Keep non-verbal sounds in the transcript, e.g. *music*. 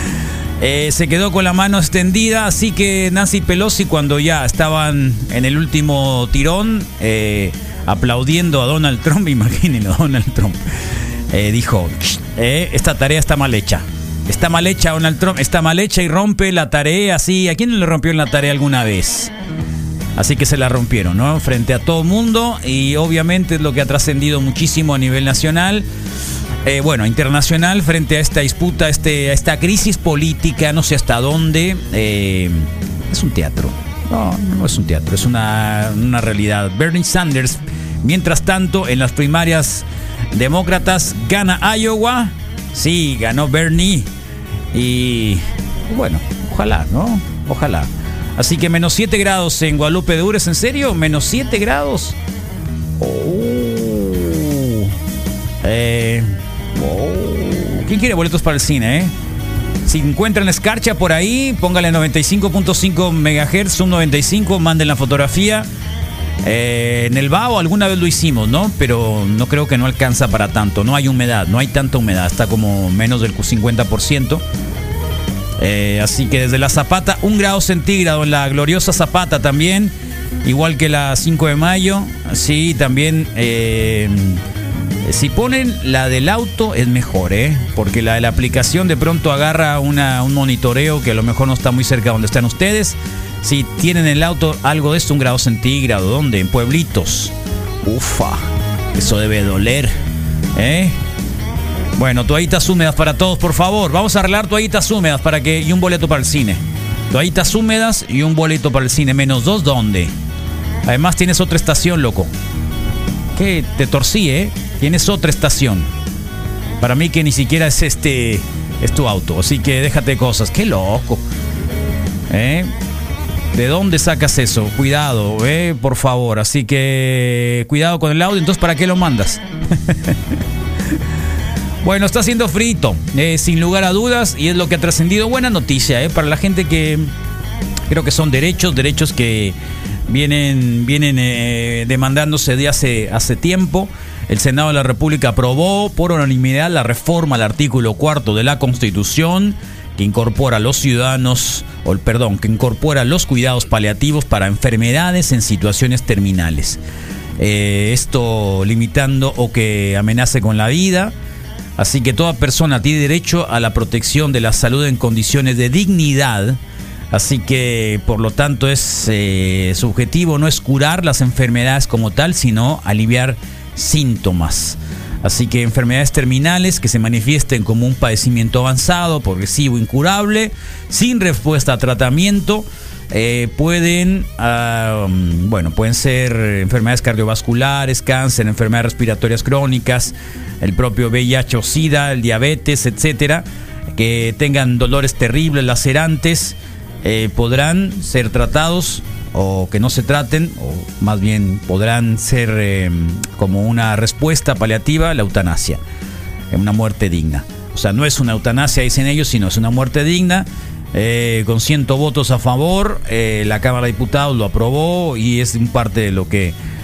Eh, se quedó con la mano extendida, así que Nancy Pelosi cuando ya estaban en el último tirón, eh, aplaudiendo a Donald Trump, *laughs* imagínenlo, Donald Trump, eh, dijo, "Eh, esta tarea está mal hecha. Está mal hecha Donald Trump, está mal hecha y rompe la tarea, así. ¿A quién le rompió en la tarea alguna vez? Así que se la rompieron, ¿no? Frente a todo mundo y obviamente es lo que ha trascendido muchísimo a nivel nacional. Eh, bueno, internacional frente a esta disputa, a este, a esta crisis política, no sé hasta dónde. eh, es un teatro. No, no es un teatro, es una, una realidad. Bernie Sanders, mientras tanto, en las primarias demócratas, gana Iowa. Sí, ganó Bernie. Y bueno, ojalá, ¿no? Ojalá. Así que menos 7 grados en Guadalupe de Ures, ¿en serio? Menos 7 grados. Oh. Eh, ¿Quién quiere boletos para el cine, eh? Si encuentran escarcha por ahí, póngale 95.5 MHz, Zoom 95, manden la fotografía. Eh, en el Bao alguna vez lo hicimos, ¿no? Pero no creo que no alcanza para tanto. No hay humedad, no hay tanta humedad. Está como menos del 50%. Eh, así que desde la Zapata, un grado centígrado en la gloriosa Zapata también. Igual que la 5 de mayo. Sí, también. eh, si ponen la del auto es mejor, ¿eh? Porque la de la aplicación de pronto agarra una- un monitoreo que a lo mejor no está muy cerca de donde están ustedes. Si tienen en el auto algo de esto, un grado centígrado, ¿dónde? En pueblitos. Ufa, eso debe doler, ¿eh? Bueno, toallitas húmedas para todos, por favor. Vamos a arreglar toallitas húmedas para que y un boleto para el cine. Toallitas húmedas y un boleto para el cine. Menos dos, ¿dónde? Además tienes otra estación, loco. Que te torcí, ¿eh? Tienes otra estación. Para mí que ni siquiera es este... Es tu auto. Así que déjate de cosas. Qué loco. ¿Eh? ¿De dónde sacas eso? Cuidado, ¿eh? Por favor. Así que... Cuidado con el audio. Entonces, ¿para qué lo mandas? *laughs* Bueno, está haciendo frito, eh, sin lugar a dudas, y es lo que ha trascendido. Buena noticia, eh, para la gente que creo que son derechos, derechos que vienen, vienen eh, demandándose de hace, hace tiempo. El Senado de la República aprobó por unanimidad la reforma al artículo cuarto de la Constitución que incorpora a los ciudadanos, o el- perdón, que incorpora los cuidados paliativos para enfermedades en situaciones terminales. Eh, esto limitando o que amenace con la vida, Así que toda persona tiene derecho a la protección de la salud en condiciones de dignidad. Así que, por lo tanto, es eh, su objetivo no es curar las enfermedades como tal, sino aliviar síntomas. Así que enfermedades terminales que se manifiesten como un padecimiento avanzado, progresivo, incurable, sin respuesta a tratamiento, eh, pueden, ah, mm, bueno, pueden ser enfermedades cardiovasculares, cáncer, enfermedades respiratorias crónicas, el propio VIH o SIDA, el diabetes, etcétera, que tengan dolores terribles, lacerantes, eh, podrán ser tratados o que no se traten, o más bien podrán ser eh, como una respuesta paliativa la eutanasia en una muerte digna. O sea, no es una eutanasia, dicen ellos, sino es una muerte digna. Eh, con 100 votos a favor, eh, la Cámara de Diputados lo aprobó y es un parte de lo que,